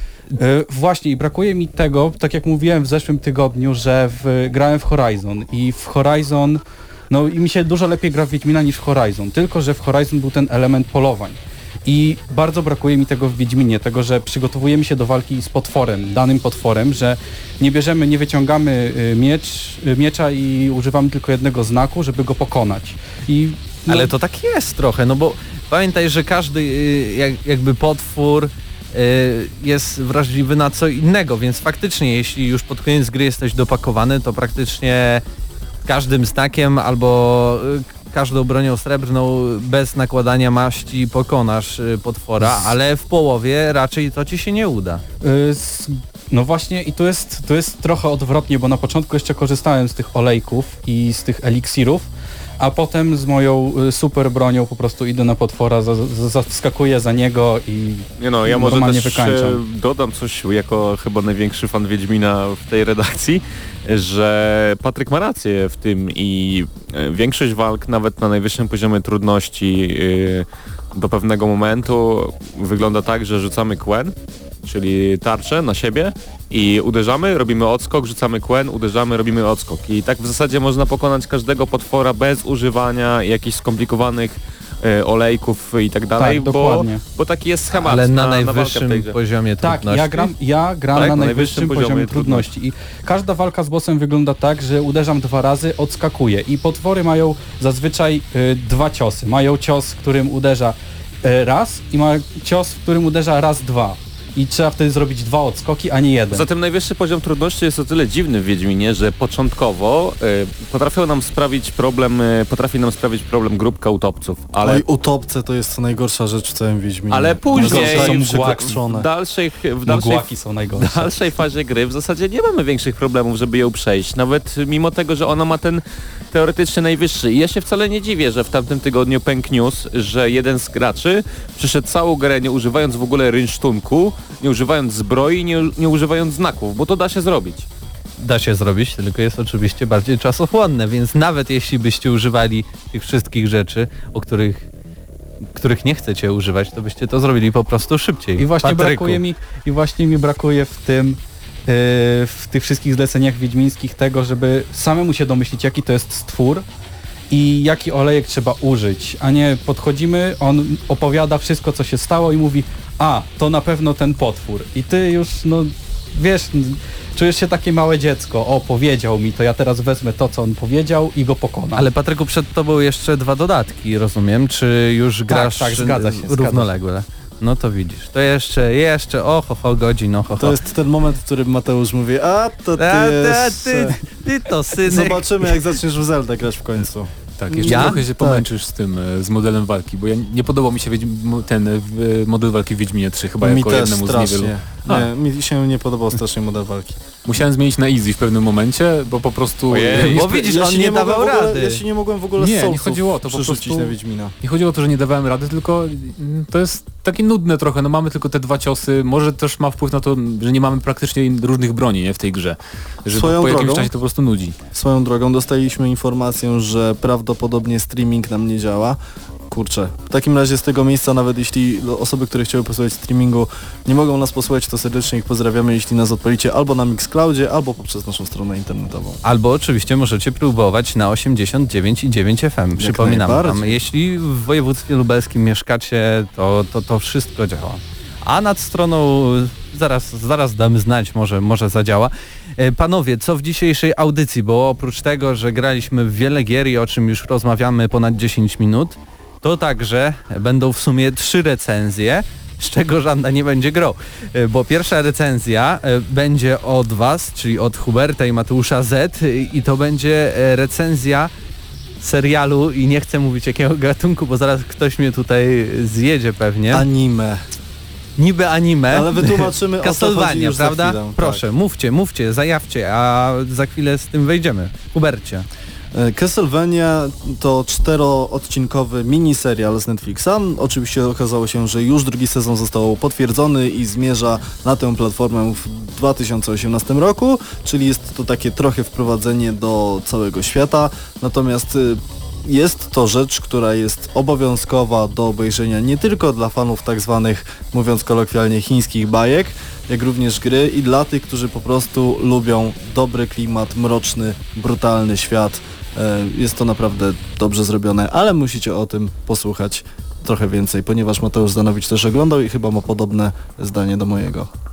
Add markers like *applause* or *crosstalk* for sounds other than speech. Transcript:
E, właśnie i brakuje mi tego, tak jak mówiłem w zeszłym tygodniu, że w, grałem w Horizon i w Horizon, no i mi się dużo lepiej gra w Wiedźmina niż w Horizon, tylko że w Horizon był ten element polowań. I bardzo brakuje mi tego w Wiedźminie, tego, że przygotowujemy się do walki z potworem, danym potworem, że nie bierzemy, nie wyciągamy y, miecz, y, miecza i używamy tylko jednego znaku, żeby go pokonać. I no, Ale to tak jest trochę, no bo pamiętaj, że każdy y, jak, jakby potwór jest wrażliwy na co innego, więc faktycznie jeśli już pod koniec gry jesteś dopakowany, to praktycznie każdym znakiem albo y, każdą bronią srebrną bez nakładania maści pokonasz y, potwora, ale w połowie raczej to ci się nie uda. Y, No właśnie i tu jest, tu jest trochę odwrotnie, bo na początku jeszcze korzystałem z tych olejków i z tych eliksirów, a potem z moją y, super bronią po prostu idę na potwora, za- za- niego i Nie no, ja może też wykańczam. e, dodam coś jako chyba największy fan Wiedźmina w tej redakcji, że Patryk ma rację w tym i e, większość walk nawet na najwyższym poziomie trudności e, do pewnego momentu wygląda tak, że rzucamy kłen, czyli tarczę na siebie i uderzamy, robimy odskok, rzucamy kłen, uderzamy, robimy odskok. I tak w zasadzie można pokonać każdego potwora bez używania jakichś skomplikowanych e, olejków i tak dalej, tak, bo, dokładnie. bo taki jest schemat Ale na, tej najwyższym grze. poziomie Tak, trudności. ja gram, ja gram Tak, na na najwyższym najwyższym poziomie poziomie trudności i każda walka z bossem wygląda tak, że uderzam dwa razy, odskakuję i potwory mają zazwyczaj y, dwa ciosy. Mają cios, którym uderza y, raz i ma cios, w którym uderza raz, dwa. I trzeba wtedy zrobić dwa odskoki, a nie jeden. Zatem najwyższy poziom trudności jest o tyle dziwny w Wiedźminie, że początkowo y, potrafią nam sprawić problem, y, potrafi nam sprawić problem grupka utopców, ale, Ale utopce to jest najgorsza rzecz w całym Wiedźminie. ale później w dalszej, w dalszej, głaki są najgorsze. w dalszej fazie gry w zasadzie nie mamy większych problemów, żeby ją przejść, nawet mimo tego, że ona ma ten teoretycznie najwyższy. I ja się wcale nie dziwię, że w tamtym tygodniu pękł news, że jeden z graczy przyszedł całą grę nie używając w ogóle rynsztunku, nie używając zbroi, nie, nie używając znaków, bo to da się zrobić. Da się zrobić, tylko jest oczywiście bardziej czasochłonne, więc nawet jeśli byście używali tych wszystkich rzeczy, o których, których nie chcecie używać, to byście to zrobili po prostu szybciej. I właśnie Patryku, brakuje mi, i właśnie mi brakuje w tym, yy, w tych wszystkich zleceniach wiedźmińskich tego, żeby samemu się domyślić, jaki to jest stwór i jaki olejek trzeba użyć, a nie podchodzimy, on opowiada wszystko, co się stało i mówi, a, to na pewno ten potwór. I ty już, no, wiesz, czujesz się takie małe dziecko, o, powiedział mi, to ja teraz wezmę to, co on powiedział i go pokonam. Ale Patryku, przed tobą jeszcze dwa dodatki, rozumiem? Czy już grasz tak, zgadza się, zgadza się. No to widzisz, to jeszcze, jeszcze, o ho, ho godzin, o ho. To jest ten moment, w którym Mateusz mówi, a to ty, A, ty, ty to synek. Zobaczymy jak zaczniesz w Zelda grać w końcu. Tak, jeszcze Ja? trochę się Tak. pomęczysz z tym, e, z modelem walki, bo ja, nie podobał mi się ten e, model walki w Wiedźminie 3, chyba mi jako jednemu z niewielu. Nie, mi się nie podobał strasznie model walki. Musiałem zmienić na easy w pewnym momencie, bo po prostu... Ojej. Bo widzisz, on się nie mogłem dawał ogóle, rady. Ja się nie mogłem w ogóle Nie, nie chodziło o to, po prostu- na Wiedźmina. Nie chodziło o to, że nie dawałem rady, tylko mm, to jest takie nudne trochę, no mamy tylko te dwa ciosy, może też ma wpływ na to, że nie mamy praktycznie różnych broni nie, w tej grze. Że Swoją po jakimś drogą- czasie to po prostu nudzi. Swoją drogą dostaliśmy informację, że prawdopodobnie streaming nam nie działa. Kurczę, w takim razie z tego miejsca, nawet jeśli osoby, które chciały posłuchać streamingu nie mogą nas posłuchać, to serdecznie ich pozdrawiamy, jeśli nas odpalicie albo na Mixcloudzie, albo poprzez naszą stronę internetową. Albo oczywiście możecie próbować na 89,9 FM. Przypominam wam, jeśli w województwie lubelskim mieszkacie, to, to, to wszystko działa. A nad stroną zaraz, zaraz damy znać, może, może zadziała. E, Panowie, co w dzisiejszej audycji? Bo oprócz tego, że graliśmy w wiele gier i o czym już rozmawiamy ponad 10 minut, to także będą w sumie trzy recenzje, z czego żadna nie będzie grą. E, Bo pierwsza recenzja e, będzie od Was, czyli od Huberta i Mateusza Z e, i to będzie recenzja serialu i nie chcę mówić jakiego *laughs* gatunku, bo zaraz ktoś mnie tutaj zjedzie pewnie. Anime. Niby anime. Ale wytłumaczymy o co chodzi Castlevania, prawda? chwilę. Proszę, Tak. mówcie, mówcie, zajawcie, a za chwilę z tym wejdziemy. Hubercie. E, Castlevania to czteroodcinkowy miniserial z Netflixa. Oczywiście okazało się, że już drugi sezon został potwierdzony i zmierza na tę platformę w 2018 roku, czyli jest to takie trochę wprowadzenie do całego świata. Natomiast y, jest to rzecz, która jest obowiązkowa do obejrzenia nie tylko dla fanów tak zwanych, mówiąc kolokwialnie, chińskich bajek, jak również gry i dla tych, którzy po prostu lubią dobry klimat, mroczny, brutalny świat. E, Jest to naprawdę dobrze zrobione, ale musicie o tym posłuchać trochę więcej, ponieważ Mateusz Zanowicz też oglądał i chyba ma podobne zdanie do mojego.